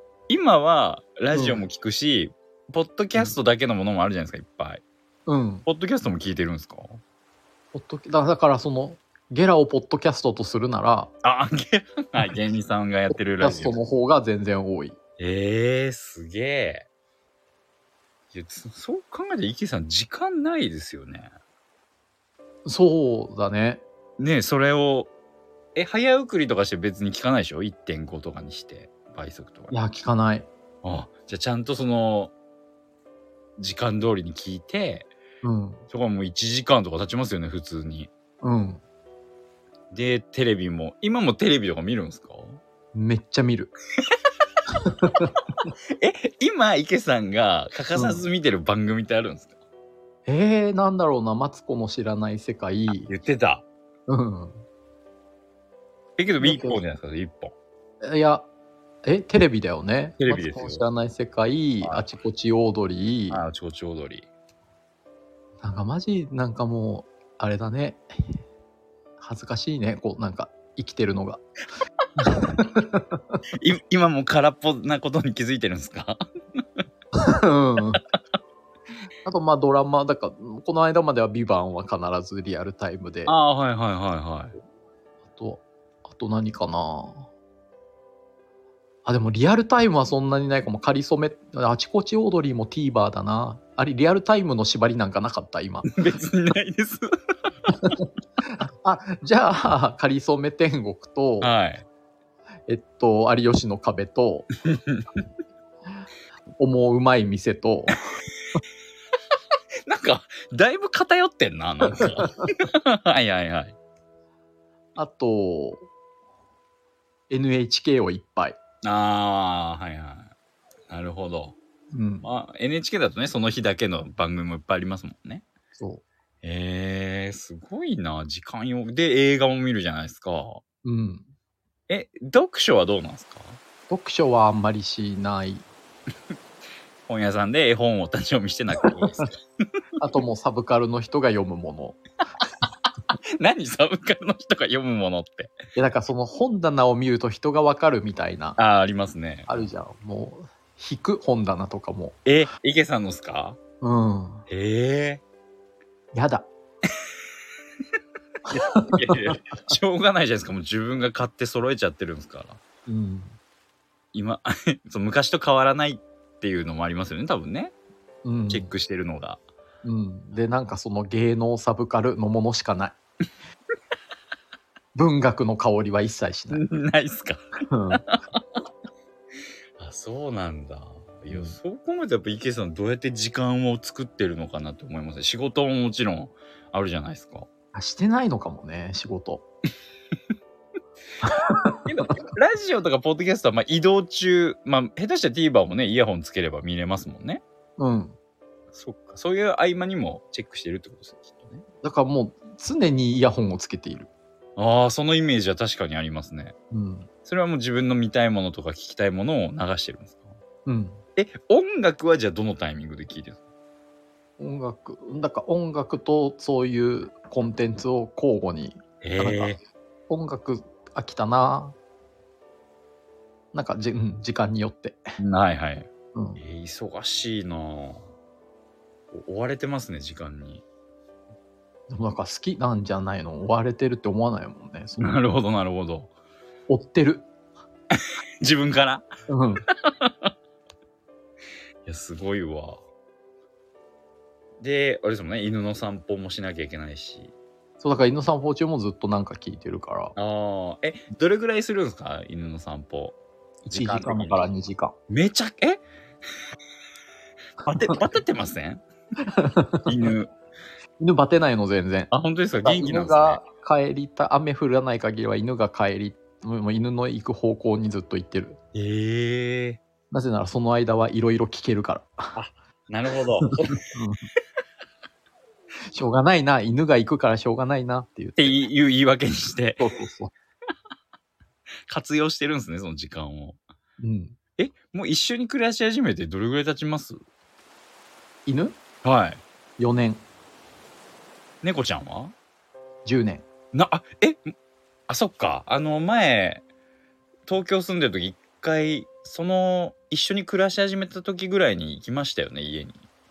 今はラジオも聞くし、ポッドキャストだけのものもあるじゃないですかいっぱいうんポッドキャストも聞いてるんですかポッドキだだからそのゲラをポッドキャストとするならあ げはい芸人さんがやってるキャラスジトオの方が全然多いえー、すげえいやつそう考えたら池さん時間ないですよねそうだねねえそれをえ早送りとかして別に聞かないでしょ1.5とかにして倍速とかいにあや聞かないじゃあちゃんとその時間通りに聞いてうんそこはもう1時間とか経ちますよね普通にうんでテレビも今もテレビとか見るんですかめっちゃ見るえ今池さんが欠かさず見てる番組ってあるんですか、えー、なんだろうなマツコの知らない世界言ってたうんえけどだけ1ど本じゃないですか1本いや、え、テレビだよね。テレビですよマツコの知らない世界、はいあちこちオードリー。ああちょうちょうどりなんかマジ、なんかもう、あれだね。恥ずかしいね、こう、なんか、生きてるのが。い今も空っぽなことに気づいてるんですかうん あと、まあ、ドラマ、だから、この間までは、ビバンは必ずリアルタイムで。あああはいはいはいはいと、あと何かなあ、でも、リアルタイムはそんなにないかも。かりそめ、あちこちオードリーも TVer だな。あれ、リアルタイムの縛りなんかなかっ た、今。別にない ですあじゃあ「かりそめ天国と」はいえっと「有吉の 壁」と「思ううまい店」となんかか、だいぶ偏ってんな、なんか。 はいはいはい。あと、NHK をいっぱい。ああ、はいはい。なるほど。うん。まあ、NHK だとね、その日だけの番組もいっぱいありますもんね。そえー、すごいな、時間よ。で、映画も見るじゃないですか。う。うん。え、読書はどうなんですか読書はあんまりし ない。本屋さんで絵本を立ち読みしてなくていいですか あともうサブカルの人が読むもの。何サブカルの人が読むものって。いや、だからその本棚を見ると人がわかるみたいな、ああ、ありますね。あるじゃん。もう、引く本棚とかも。え、池さんのっすかうん。えやだ。えーいやいや。しょうがないじゃないですか。もう自分が買って揃えちゃってるんですから。うん。今、 そう昔と変わらないっていうのもありますよね、多分ね。うん、チェックしてるのが。うん、でなんかその芸能サブカルのものし かない文学の香りは一切しない、ないっすかうんあ、そうなんだ。いや、うんそう考えるとやっぱ池さんどうやって時間を作ってるのかなって思いますね。仕事ももちろんあるじゃないですか。あしてないのかもね仕事けどラジオとかポッドキャストはまあ移動中、まあ、下手したら TVer もね、イヤホンつければ見れますもんね。うんそっか。そういう合間にもチェックしてるってことですね、きっとね。だからもう常にイヤホンをつけている、ああ、そのイメージは確かにありますね。うんそれはもう自分の見たいものとか聞きたいものを流してるんですかうん、え、音楽はじゃあどのタイミングで聴いてるんですか音楽だから音楽とそういうコンテンツを交互に、なへんえか音楽飽きたななんかじ、うん、時間によって、はいはい。うんえ、ー忙しいなぁお追われてますね、時間に。でもなんか好きなんじゃないの追われてるって思わないもんねその なるほど、なるほど。追ってる自分からうんいや、すごいわ。で、あれですもんね、犬の散歩もしなきゃいけないし。そうだから犬散歩中もずっとなんか聞いてるからああ、え、どれぐらいするんですか犬の散歩。 1時時間間的にから2時間めちゃ、えバテ、バテてませ ん犬。犬バテないの全然あ、本当ですか元気なん犬ですねが。帰りた雨降らない限りは犬が帰りもう犬の行く方向にずっと行ってるええなぜならその間はいろいろ聞けるからなるほど。っしょうがないな犬が行くからしょうがないなって言ってていう言い訳にして、そうそうそう活用してるんですね、その時間を。うんえ、もう一緒に暮らし始めてどれぐらい経ちます犬はい。 4年猫ちゃんは10年な、あ、え、あ、そっか。あの、前、東京住んでる時、一回、その、一緒に暮らし始めた時ぐらいに行きましたよね、家に。